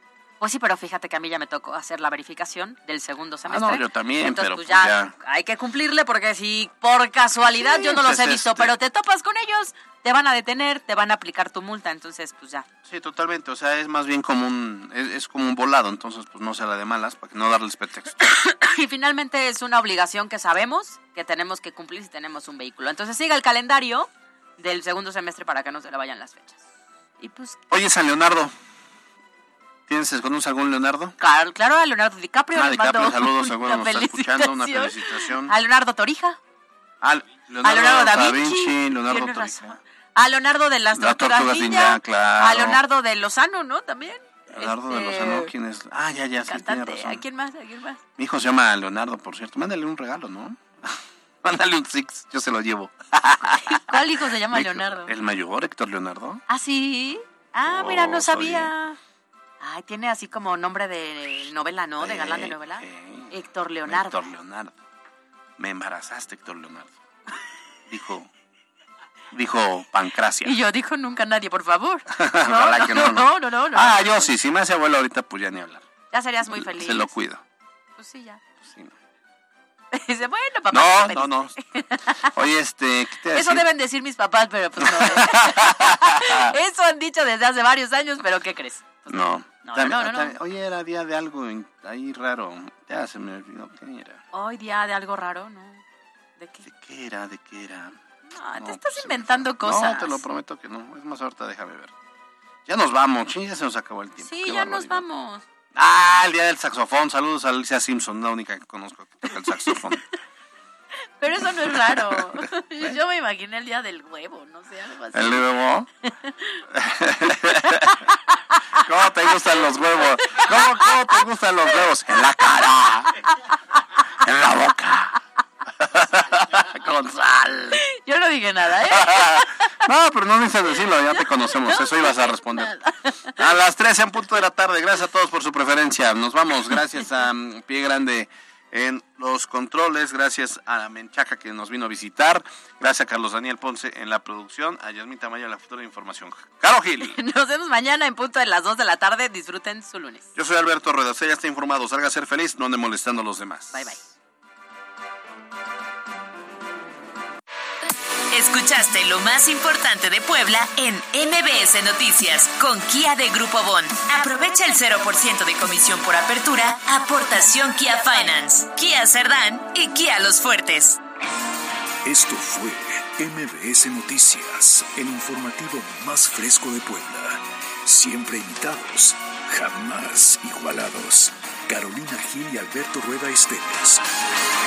Pues sí, pero fíjate que a mí ya me tocó hacer la verificación del segundo semestre. Ah, no, yo también, Entonces, pero pues pues ya, ya. hay que cumplirle porque si por casualidad Sí, yo no los pues, he visto, este- pero te topas con ellos, te van a detener, te van a aplicar tu multa, entonces pues ya. Sí, totalmente. O sea, es más bien como un, es, es como un volado. Entonces, pues no se la de malas para que no darles pretexto. y finalmente es una obligación que sabemos que tenemos que cumplir si tenemos un vehículo. Entonces siga el calendario del segundo semestre para que no se le vayan las fechas. Y pues, Oye, San Leonardo. ¿Tienes, conoces algún Leonardo? claro, claro a Leonardo DiCaprio Ah, le mando DiCaprio, saludos, seguro nos está escuchando, una felicitación. A Leonardo Torija, Ah, a Leonardo da Vinci, Leonardo Torija. razón. a Leonardo de las Las Tortugas Ninja, claro. a Leonardo de Lozano, ¿no? También. Leonardo de Este, Lozano, ¿quién es? Ah, ya, ya, sí, tiene razón. ¿a quién más? ¿A quién más? Mi hijo se llama Leonardo, por cierto. Mándale un regalo, ¿no? Mándale un six, yo se lo llevo. ¿Cuál hijo se llama Leonardo? El mayor, Héctor Leonardo. Ah, sí. Ah, mira, no Oh, sabía. Ay, tiene así como nombre de novela, ¿no? De galán de Eh, novela. Héctor Leonardo. Héctor Leonardo. Me embarazaste, Héctor Leonardo. Dijo, dijo Pancracia. Y yo dijo nunca nadie, por favor. Que no, no, no, no, no. Ah, yo sí, si me hace abuelo ahorita, pues ya ni hablar. Ya serías muy feliz. Se lo cuido. Pues sí, ya. sí. Dice, bueno, papá. No, ¿qué no, no. Oye, este, ¿qué te Eso decir? deben decir mis papás, pero pues no. ¿eh? Eso han dicho desde hace varios años, pero ¿qué crees? No. No, También- no, no, no. también- Oye, era día de algo ahí raro. Ya se me olvidó. ¿Qué era? Hoy día de algo raro, ¿no? ¿De qué? ¿Qué era? ¿De qué era? Ah, No, te estás pues, inventando cosas. No, te lo prometo que no. Es más, ahorita déjame ver. Ya nos vamos, ching, ya se nos acabó el tiempo. Sí, Qué ya nos vamos. Ah, el día del saxofón. Saludos a Alicia Simpson, la única que conozco que toca el saxofón. Pero eso no es raro. Yo me imaginé el día del huevo, no sé, algo así. ¿El huevo? ¿Cómo te gustan los huevos? ¿Cómo, cómo te gustan los huevos? En la cara. En la boca. Con sal. Yo no dije nada, ¿eh? No, pero no necesitas decirlo, ya te conocemos. Eso ibas a responder. A las 13 en punto de la tarde. Gracias a todos por su preferencia. Nos vamos. Gracias a mm, Pie Grande en los controles. Gracias a la Menchaca que nos vino a visitar. Gracias a Carlos Daniel Ponce en la producción. A Yasmín Tamayo en la futura información. Caro Gil. Nos vemos mañana en punto de las 2 de la tarde. Disfruten su lunes. Yo soy Alberto Rueda. Usted ya está informado. Salga a ser feliz, no ande molestando a los demás. Bye, bye. Escuchaste lo más importante de Puebla en MBS Noticias con Kia de Grupo Bon. Aprovecha el 0% de comisión por apertura, aportación Kia Finance, Kia Cerdán y Kia Los Fuertes. Esto fue MBS Noticias, el informativo más fresco de Puebla. Siempre invitados, jamás igualados. Carolina Gil y Alberto Rueda Esteves.